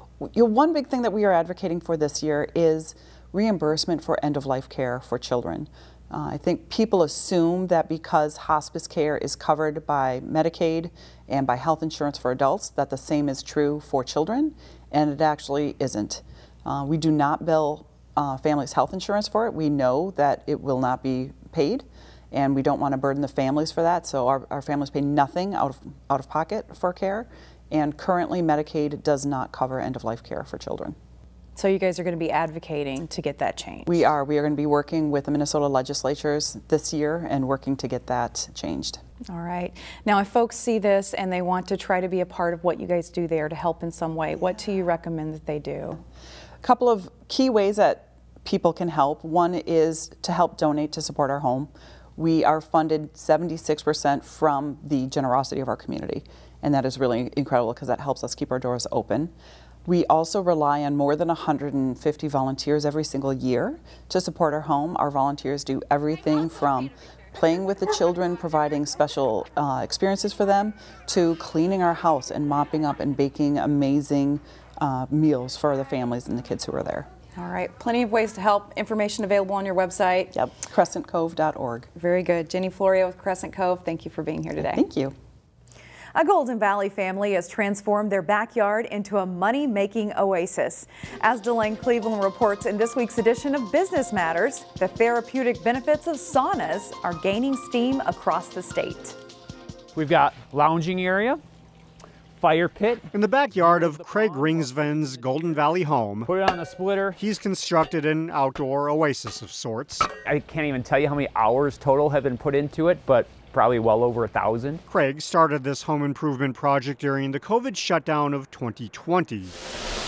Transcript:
You know, one big thing that we are advocating for this year is reimbursement for end of life care for children. Uh, I think people assume that because hospice care is covered by Medicaid and by health insurance for adults, that the same is true for children, and it actually isn't. Uh, we do not bill uh, families health insurance for it. We know that it will not be paid and we don't want to burden the families for that. So our, our families pay nothing out of, out of pocket for care. And currently, Medicaid does not cover end of life care for children. So you guys are going to be advocating to get that changed? We are. We are going to be working with the Minnesota legislatures this year and working to get that changed. All right. Now, if folks see this and they want to try to be a part of what you guys do there to help in some way, what do you recommend that they do? A couple of key ways that people can help. One is to help donate to support our home. We are funded 76% from the generosity of our community, and that is really incredible because that helps us keep our doors open. We also rely on more than 150 volunteers every single year to support our home. Our volunteers do everything from playing with the children, providing special uh, experiences for them, to cleaning our house and mopping up and baking amazing uh, meals for the families and the kids who are there. All right, plenty of ways to help. Information available on your website. Yep, crescentcove.org. Very good. Jenny Florio with Crescent Cove, thank you for being here today. Thank you. A Golden Valley family has transformed their backyard into a money-making oasis. As Delane Cleveland reports in this week's edition of Business Matters, the therapeutic benefits of saunas are gaining steam across the state. We've got lounging area, fire pit. In the backyard of Craig Ringsven's Golden Valley home, put it on a splitter. He's constructed an outdoor oasis of sorts. I can't even tell you how many hours total have been put into it, but probably well over a thousand. Craig started this home improvement project during the COVID shutdown of 2020.